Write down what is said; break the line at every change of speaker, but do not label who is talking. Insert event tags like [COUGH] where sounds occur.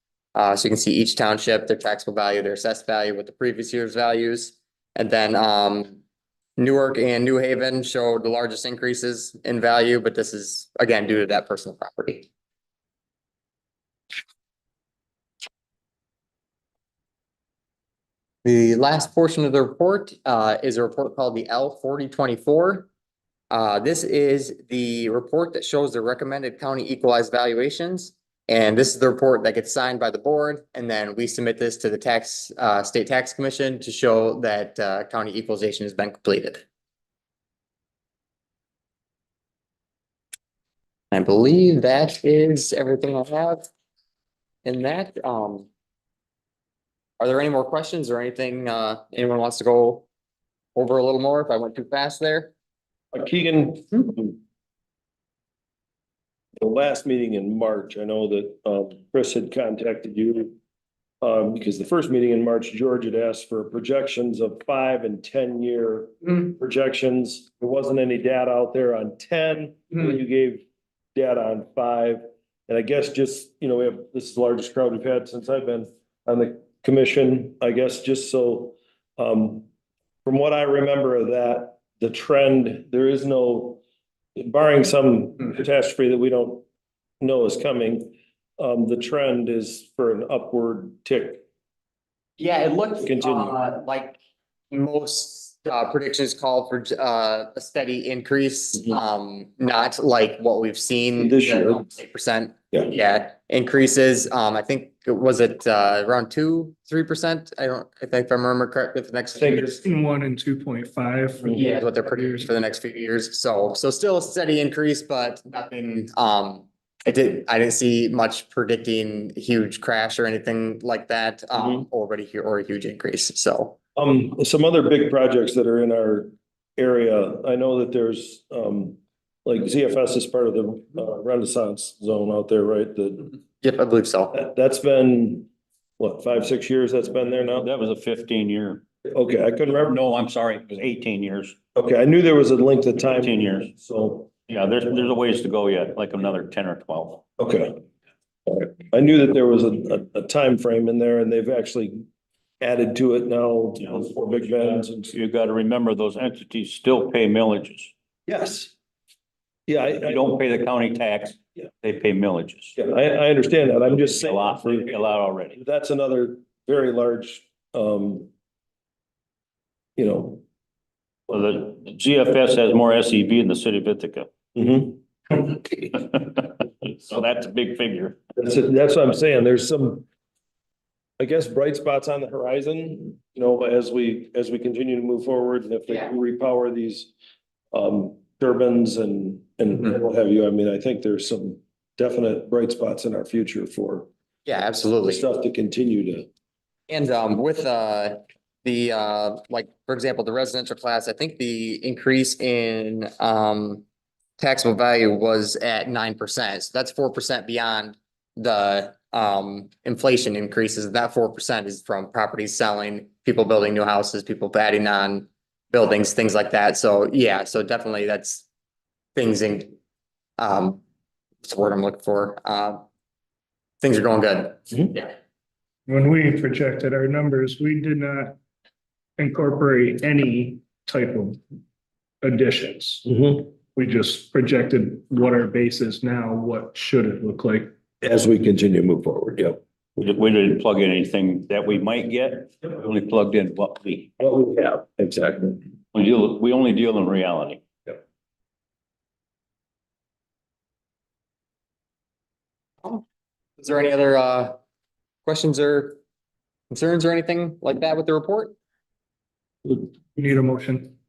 Uh, so you can see each township, their taxable value, their assessed value with the previous year's values. And then um Newark and New Haven showed the largest increases in value, but this is again due to that personal property. The last portion of the report uh is a report called the L forty twenty-four. Uh, this is the report that shows the recommended county equalized valuations. And this is the report that gets signed by the board, and then we submit this to the tax, uh, state tax commission to show that, uh, county equalization has been completed. I believe that is everything I have. in that, um. Are there any more questions or anything, uh, anyone wants to go over a little more if I went too fast there?
Uh, Keegan. The last meeting in March, I know that um, Chris had contacted you. um, because the first meeting in March, George had asked for projections of five and ten year projections. There wasn't any data out there on ten,
Mhm.
you gave data on five. And I guess just, you know, we have, this is the largest crowd we've had since I've been on the commission, I guess, just so. Um, from what I remember of that, the trend, there is no, barring some catastrophe that we don't know is coming. Um, the trend is for an upward tick
Yeah, it looked
Continue.
uh, like most uh, predictions called for uh, a steady increase,
Mhm.
um, not like what we've seen.
This year.
Eight percent.
Yeah.
Yeah, increases. Um, I think, it was it uh, around two, three percent? I don't, I think if I remember correctly, the next
I
few
think
years.
it's-
One and two point five.
Yeah, is what they're predicting for the next few years. So, so still a steady increase, but nothing, um, I did, I didn't see much predicting huge crash or anything like that,
Mm-hmm.
um, already here or a huge increase. So.
Um, some other big projects that are in our area, I know that there's, um, like ZFS is part of the uh, Renaissance Zone out there, right? The,
Yep, I believe so.
that- that's been, what, five, six years that's been there now?
That was a fifteen year.
Okay, I couldn't remember.
No, I'm sorry, it was eighteen years.
Okay, I knew there was a length of time.
15 years.
So,
Yeah, there's, there's a ways to go yet, like another ten or twelve.
okay. All right. I knew that there was a, a, time frame in there and they've actually added to it now, those four big bands and.
You gotta remember, those entities still pay millages.
Yes. Yeah, I,
They
I
don't pay the county tax,
Yeah.
they pay millages.
Yeah, I, I understand that. I'm just
A
saying.
lot, a lot already.
That's another very large, um, you know.
Well, the GFS has more SEV than the city of Ithaca. [LAUGHS] Mm-hmm. So that's a big figure.
That's, that's what I'm saying. There's some, I guess, bright spots on the horizon, you know, as we, as we continue to move forward and if they
Yeah.
repower these um, turbines and, and
Mm-hmm.
what have you. I mean, I think there's some definite bright spots in our future for
Yeah,
the
absolutely.
stuff to continue to.
And um with uh the uh like, for example, the residential class, I think the increase in um taxable value was at nine percent. So that's four percent beyond the um inflation increases. That four percent is from properties selling, people building new houses, people adding on buildings, things like that. So yeah, so definitely that's things in um what's the word I'm looking for? Uh, things are going good.
When we projected our numbers, we did not incorporate any type of additions.
Mm-hmm.
We just projected what our base is now, what should it look like?
As we continue to move forward, yeah.
We didn't- we didn't plug in anything that we might get, we only plugged in what we,
What we have. Exactly.
we deal, we only deal in reality.
Is there any other uh questions or concerns or anything like that with the report?
You need a motion